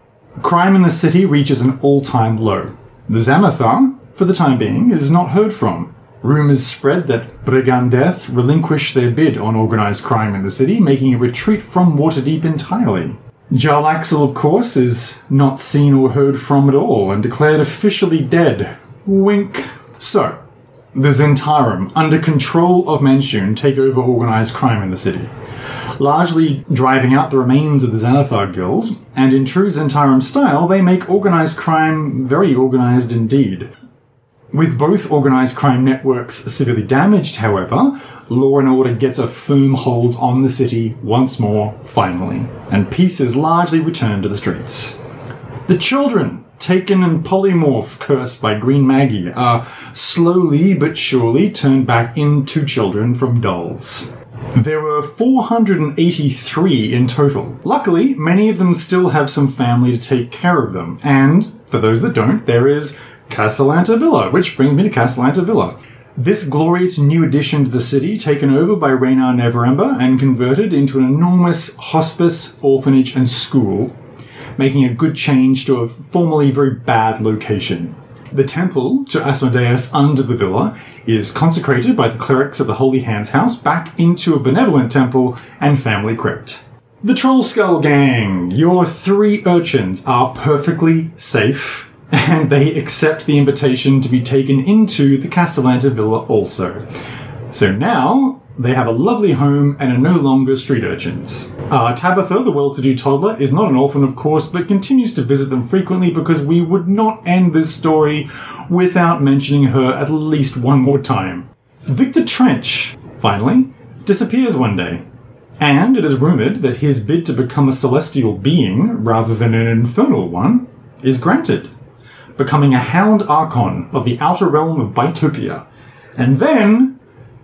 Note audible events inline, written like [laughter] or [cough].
Crime in the city reaches an all time low. The Zamathar, for the time being, is not heard from. Rumors spread that Brigandeth relinquished their bid on organized crime in the city, making a retreat from Waterdeep entirely. Jarl Axel, of course, is not seen or heard from at all and declared officially dead. Wink. So, the Zentarum, under control of Manchun, take over organized crime in the city, largely driving out the remains of the Xanathar Guild, and in true Zentarum style, they make organized crime very organized indeed. With both organised crime networks severely damaged, however, law and order gets a firm hold on the city once more, finally, and peace is largely returned to the streets. The children, taken and polymorph cursed by Green Maggie, are slowly but surely turned back into children from dolls. There were 483 in total. Luckily, many of them still have some family to take care of them, and for those that don't, there is Castellanta Villa, which brings me to Castellanta Villa. This glorious new addition to the city, taken over by Raynar Neverember and converted into an enormous hospice, orphanage, and school, making a good change to a formerly very bad location. The temple to Asmodeus under the villa is consecrated by the clerics of the Holy Hands House back into a benevolent temple and family crypt. The Troll Skull Gang, your three urchins are perfectly safe, [laughs] and they accept the invitation to be taken into the Castellanta Villa also. So now they have a lovely home and are no longer street urchins. Uh, Tabitha, the well to do toddler, is not an orphan, of course, but continues to visit them frequently because we would not end this story without mentioning her at least one more time. Victor Trench, finally, disappears one day. And it is rumored that his bid to become a celestial being rather than an infernal one is granted, becoming a hound archon of the outer realm of Bytopia. And then